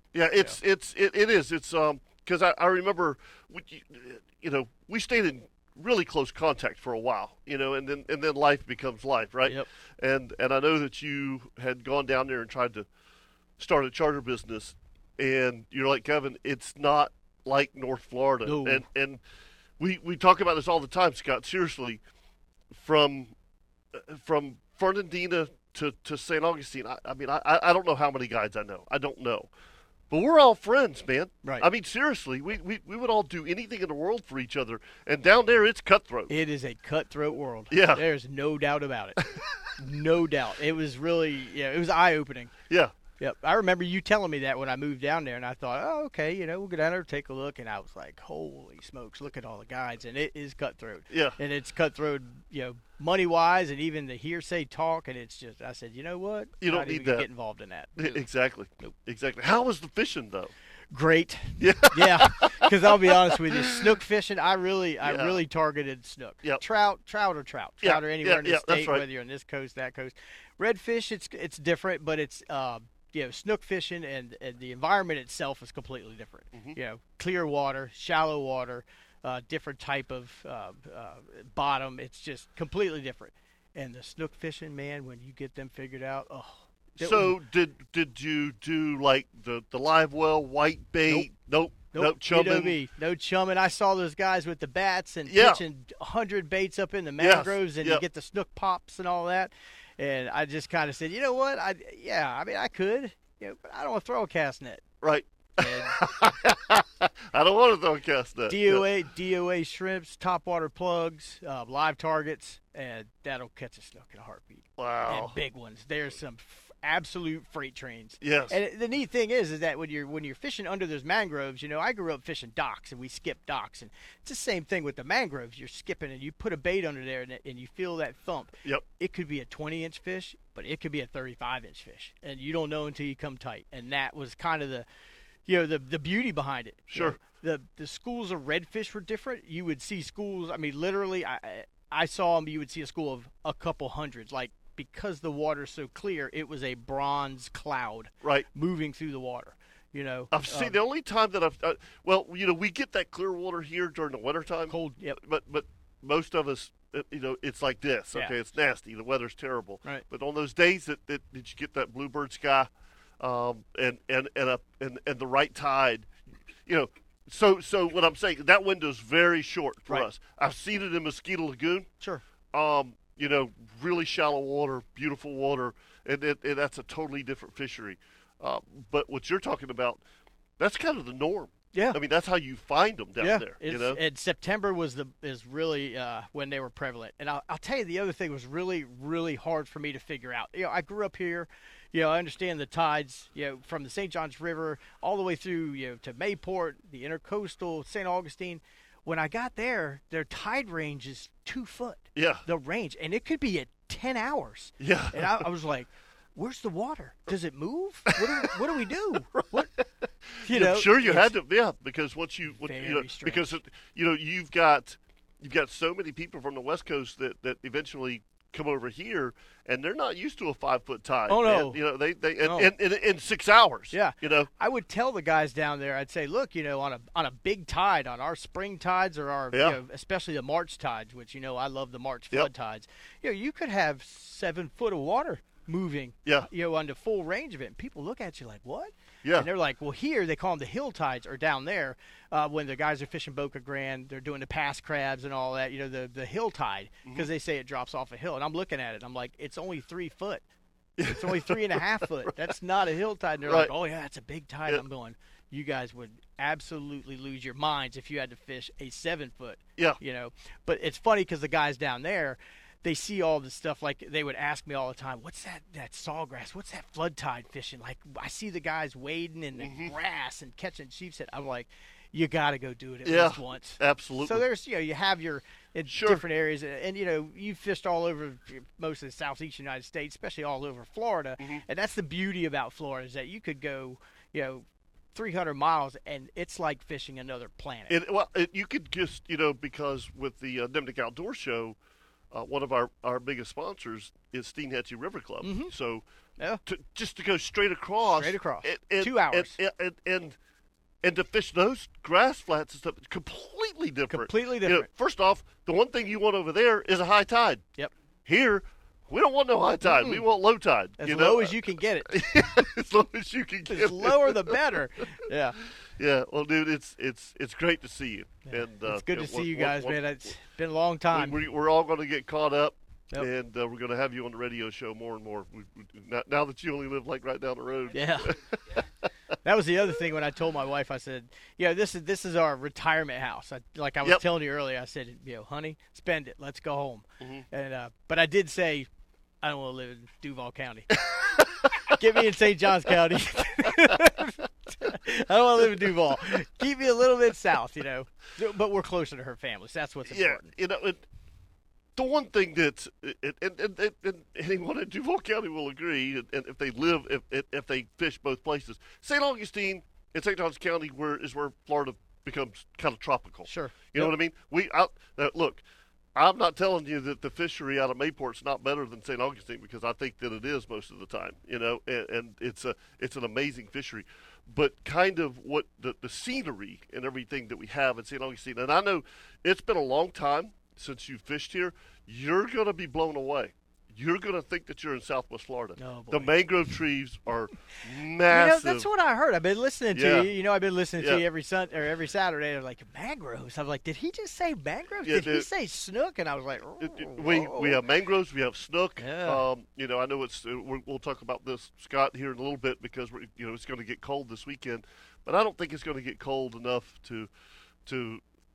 Yeah, it's it's it, it is. It's um because I, I remember, we, you know, we stayed in really close contact for a while, you know, and then and then life becomes life, right? Yep. And and I know that you had gone down there and tried to start a charter business, and you're like Kevin, it's not like North Florida, No. and and we we talk about this all the time, Scott. Seriously, from uh, from Fernandina to, to St. Augustine, I, I mean, I, I I don't know how many guys I know. I don't know. But we're all friends, man. Right. I mean, seriously, we, we, we would all do anything in the world for each other. And down there, it's cutthroat. it is a cutthroat world. Yeah. there's no doubt about it. no doubt. It was really yeah, it was eye opening. Yeah. Yep. I remember you telling me that when I moved down there, and I thought, oh, okay, you know, we'll go down there, take a look. And I was like, holy smokes, look at all the guides. And it is cutthroat. Yeah. And it's cutthroat, you know, money wise, and even the hearsay talk. And it's just, I said, you know what? You don't Not need even gonna that. get involved in that. Exactly. Exactly. How was the fishing, though? Great. Yeah. yeah. Because I'll be honest with you, snook fishing, I really, Yeah. I really targeted snook. Yep. Trout, trout or trout, Yeah, trout or anywhere yeah, in the yeah, that's state, right. whether you're on this coast, that coast. Redfish, it's it's different, but it's uh, you know snook fishing and, and the environment itself is completely different. Mm-hmm. You know, clear water, shallow water, uh, different type of uh, uh, bottom. It's just completely different. And the snook fishing, man, when you get them figured out, oh. that so, did did you do like the, the live well, white bait? Nope. Nope. Nope, you know chumming. me, no chumming. I saw those guys with the bats and Yeah. pitching hundred baits up in the Yes, mangroves, and yep. you get the snook pops and all that. And I just kind of said, you know what? I yeah, I mean, I could, you know, but I don't want to throw a cast net. Right. And I don't want to throw a cast net. Uh, Yeah. DOA, DOA shrimps, topwater plugs, uh, live targets, and that'll catch a snook in a heartbeat. Wow. And big ones. There's some f- absolute freight trains. Yes. And the neat thing is, is that when you're when you're fishing under those mangroves, you know, I grew up fishing docks, and we skip docks, and it's the same thing with the mangroves. You're skipping, and you put a bait under there, and, and you feel that thump. Yep. It could be a 20 inch fish, but it could be a 35 inch fish, and you don't know until you come tight. And that was kind of the, you know, the the beauty behind it. you Sure. know the the schools of redfish were different. You would see schools. I mean, literally, I I- I saw them. You would see a school of a couple hundreds. Like because the water's so clear, it was a bronze cloud Right. moving through the water. You know, I've seen um, the only time that I've uh, well, you know, we get that clear water here during the wintertime. cold. Yep. But but most of us, uh, you know, it's like this. Yeah. Okay, it's nasty. The weather's terrible. Right. But on those days that, that, that you get that bluebird sky, um, and and and a and, and the right tide, you know. So so what I'm saying that window's very short for Right. us. I've seen it in Mosquito Lagoon. Sure. Um, you know, really shallow water, beautiful water, and, it, and that's a totally different fishery. Uh, but what you're talking about, that's kind of the norm. Yeah. I mean, that's how you find them down yeah, there. It's, You know, and September was the is really uh, when they were prevalent. And I'll, I'll tell you the other thing was really really hard for me to figure out. You know, I grew up here. You know, I understand the tides. You know, from the St. Johns River all the way through you know to Mayport, the intercoastal, St. Augustine. When I got there, their tide range is two foot. Yeah. The range, and it could be at ten hours. Yeah. And I, I was like. Where's the water? Does it move? What do, what do we do? What, Yeah, you know, sure you it's- had to, yeah, because once you, what, you know, Very strange. because it, you know you've got you've got so many people from the West Coast that that eventually come over here and they're not used to a five foot tide. Oh, man. no. you know they they and, No. and, and, in six hours. Yeah. you know, I would tell the guys down there, I'd say, look, you know, on a on a big tide, on our spring tides or our, Yeah. you know, especially the March tides, which you know I love the March Yep. flood tides. You know, you could have seven foot of water moving. Yeah. You know, under full range of it, and people look at you like, what? Yeah. And they're like, well, here they call them the hill tides, or down there, uh, when the guys are fishing Boca Grande, they're doing the pass crabs and all that. You know, the the hill tide Mm-hmm. because they say it drops off a hill, and I'm looking at it, I'm like, it's only three foot. It's only three and a half foot. That's not a hill tide. And they're Right. like, oh yeah, it's a big tide. Yeah. I'm going. You guys would absolutely lose your minds if you had to fish a seven foot. Yeah. You know, but it's funny because the guys down there, they see all this stuff. Like they would ask me all the time, "What's that? That sawgrass? What's that flood tide fishing?" Like I see the guys wading in the Mm-hmm. grass and catching sheepshead. I'm like, you got to go do it at Yeah, least once. absolutely. So there's you know you have your in Sure. different areas, and, you know you fished all over most of the southeast United States, especially all over Florida, Mm-hmm. and that's the beauty about Florida is that you could go you know 300 miles and it's like fishing another planet. It, well, it, you could just, you know, because with the uh, Nimnik Outdoor Show, uh, one of our, our biggest sponsors is Steenhatchee River Club. So Mm-hmm. Yeah. to, just to go straight across. Straight across. and- and- Two hours. And, and, and, and to fish those grass flats and stuff, completely different. Completely You know, different. first off, the one thing you want over there is a high tide. Yep, Here, we don't want no high tide. We want low tide. as you know? uh, low as you can get it. as low as you can get. The lower the better. Yeah, Yeah. Well, dude, it's it's it's great to see you. And uh, it's good yeah, to one- see you one- guys, one- man. It's been a long time. we, we- we're all going to get caught up, Yep. and uh, we're going to have you on the radio show more and more. We, we, now, now that you only live like right down the road. Yeah. that was the other thing when I told my wife, I said, "Yeah, this is this is our retirement house." I, like I was Yep. telling you earlier, I said, "You know, honey, spend it. Let's go home." Mm-hmm. And uh, but I did say, I don't want to live in Duval County. Get me in St. Johns County. I don't want to live in Duval. Keep me a little bit south, you know. But we're closer to her family, so that's what's yeah. important. You know, it, the one thing that and, and, and, and anyone in Duval County will agree, and, and if they live, if, if if they fish both places, St. Augustine and St. Johns County, where is where Florida becomes kind of tropical. Sure. You know what I mean? We out now, look. I'm not telling you that the fishery out of Mayport's not better than St. Augustine because I think that it is most of the time, you know, and, and it's a it's an amazing fishery, but kind of what the, the scenery and everything that we have in St. Augustine, and I know it's been a long time since you fished here, you're gonna be blown away. You're gonna think that you're in Southwest Florida. Oh, boy. The mangrove trees are You know, massive. that's what I heard. I've been listening to Yeah. you. You know, I've been listening Yeah. to you every sun or every Saturday. They're like mangroves. I'm like, did he just say mangroves? Yeah, did he dude. say snook? And I was like, It- it- "Ooh, we whoa." we have mangroves, we have snook. Yeah. Um, you know, I know it's uh, we're, we'll talk about this Scott here in a little bit because we're, you know it's going to get cold this weekend, but I don't think it's going to get cold enough to to